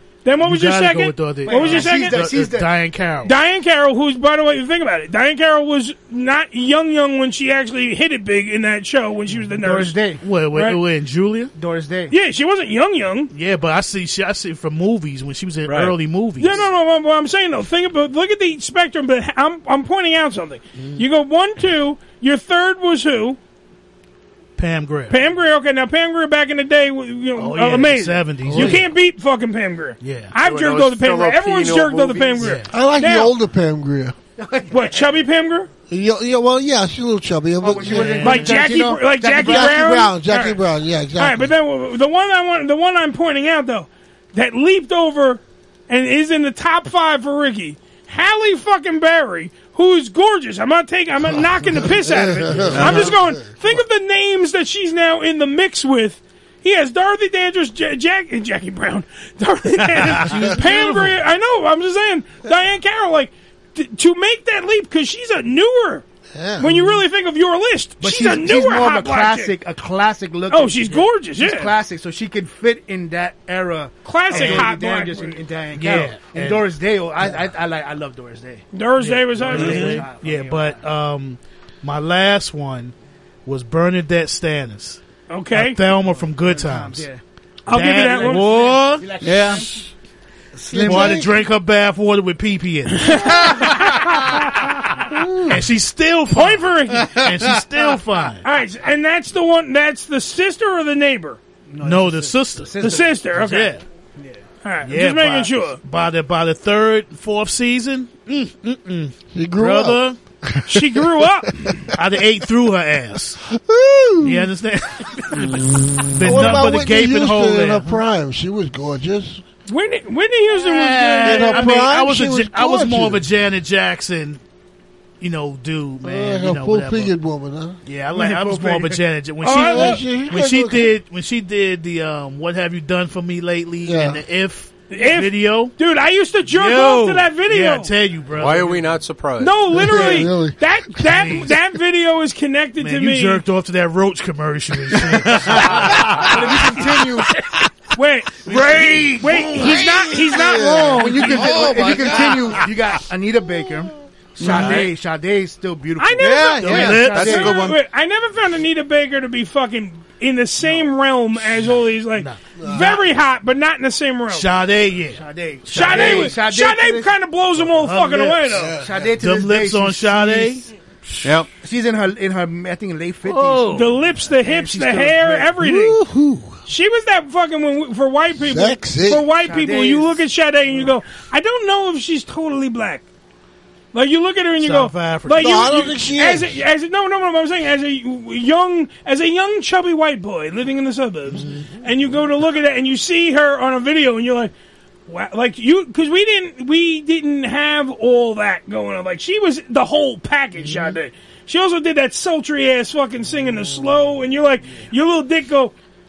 Then what You was your gotta go second? with Dorothy. What was your She's second? the- she's the- Diane Carroll. Diane Carroll, who's by the way, think about it. Diane Carroll was not young, young when she actually hit it big in that show when she was the nurse. Doris Day. Wait, wait, Right? wait, and Julia? Doris Day. Yeah, she wasn't young, young. Yeah, but I see. She, I see from movies when she was in Right. early movies. Yeah, no, no. What, what I'm saying though, think about look at the spectrum. But I'm I'm pointing out something. Mm. You go one, two. Your third was who? Pam Grier. Pam Grier. Okay, now Pam Grier back in the day, w- you know, Oh, yeah, uh, amazing. 70s, you yeah. can't beat fucking Pam Grier. Yeah. I've Doing jerked those over Pam Grier. Everyone's Filipino jerked over Pam movies. Grier. I like the Now- older Pam Grier. what chubby Pam Grier? Yeah, yeah, well, yeah, she's a little chubby. Oh, but- yeah. like Jackie, like Jackie, Brown, Jackie All right. Brown, yeah, exactly. All right, but then w- the one I want, the one I'm pointing out though, that leaped over and is in the top five for Ricky, Halle fucking Berry, who's gorgeous. I'm not taking, I'm not knocking the piss out of it. I'm just going. Think of the names that she's now in the mix with. He has Dorothy Dandridge, J- Jack, and Jackie Brown, Dorothy Dandridge, Pam Grier. I know. I'm just saying, Diane Carroll. Like t- to make that leap because she's a newer. When you really think of your list, But she's, she's, a newer she's more hot of a black chick. classic, a classic look. Oh, she's gorgeous, She's yeah. classic, so she could fit in that era. Classic of hot black Dorothy Dandridge and, and Diane Yeah, Carroll. And, and- Doris Day. oh, I, I, I like. I love Doris Day. Doris Day was Yeah, on it. yeah, yeah, but um, my last one was Bernadette Stannis. Okay. Uh, Thelma from Good Times. yeah. I'll give you that one. What? You like yeah. Slim Wanted to Jim? drink her bath water with pee pee in it. and she's still Point for Ricky. And she's still fine. All right, and that's the one. That's the sister or the neighbor. No, the sister. The sister. Okay. Yeah. All right. Yeah, just making by, sure. By the by the third, fourth season, mm, mm, mm. She grew brother, she grew up. I done ate through her ass. You understand? Been what nothing about but a Whitney gaping Houston hole in her there. prime? She was gorgeous. Whitney, Whitney Houston was Eh, good. In her I mean, I prime, was, she a, was Ja- I was more of gorgeous. a Janet Jackson, you know, dude, man. Like you a know, full whatever. figured woman, huh? Yeah, I, like, I was more of a Janet Jackson. When Oh, she, I like- she- when she she look- did when she did the um, "What Have You Done for Me Lately" Yeah. and the "If." If- video, dude, I used to jerk off to that video. Yeah, I tell you, bro. Why are we not surprised? No, literally, that that that video is connected Man, to you me. jerked off to that Roach commercial. And shit. but if you continue, wait, Ray, wait, he's not he's not wrong. When you, conti- Oh, if my you continue, you got Anita Baker, Sade. Right. Sade is still beautiful. I never, Sade. I never found Anita Baker to be fucking in the same realm as all these like very hot, but not in the same realm. Sade, yeah. Sade, Sade, was- Sade Sade, to this- Um, kind of blows them all Her fucking lips. away though. Sade to this day, she's- she's- Yep. She's in her in her I think late fifties. Oh. The lips, the hips, the hair, everything. She was that fucking when for white people. Sexy. For white Sade people, you look at Sade and you go, I don't know if she's totally black. Like you look at her and you South go, Africa. like No, you, I don't you- think she as is. A, as a, no, no, no. I'm saying as a young, as a young chubby white boy living in the suburbs, and you go to look at it and you see her on a video and you're like. Wow, like you, because we didn't, we didn't have all that going on. Like she was the whole package Mm-hmm. out there. She also did that sultry ass fucking singing the slow, and you're like, your little dick go,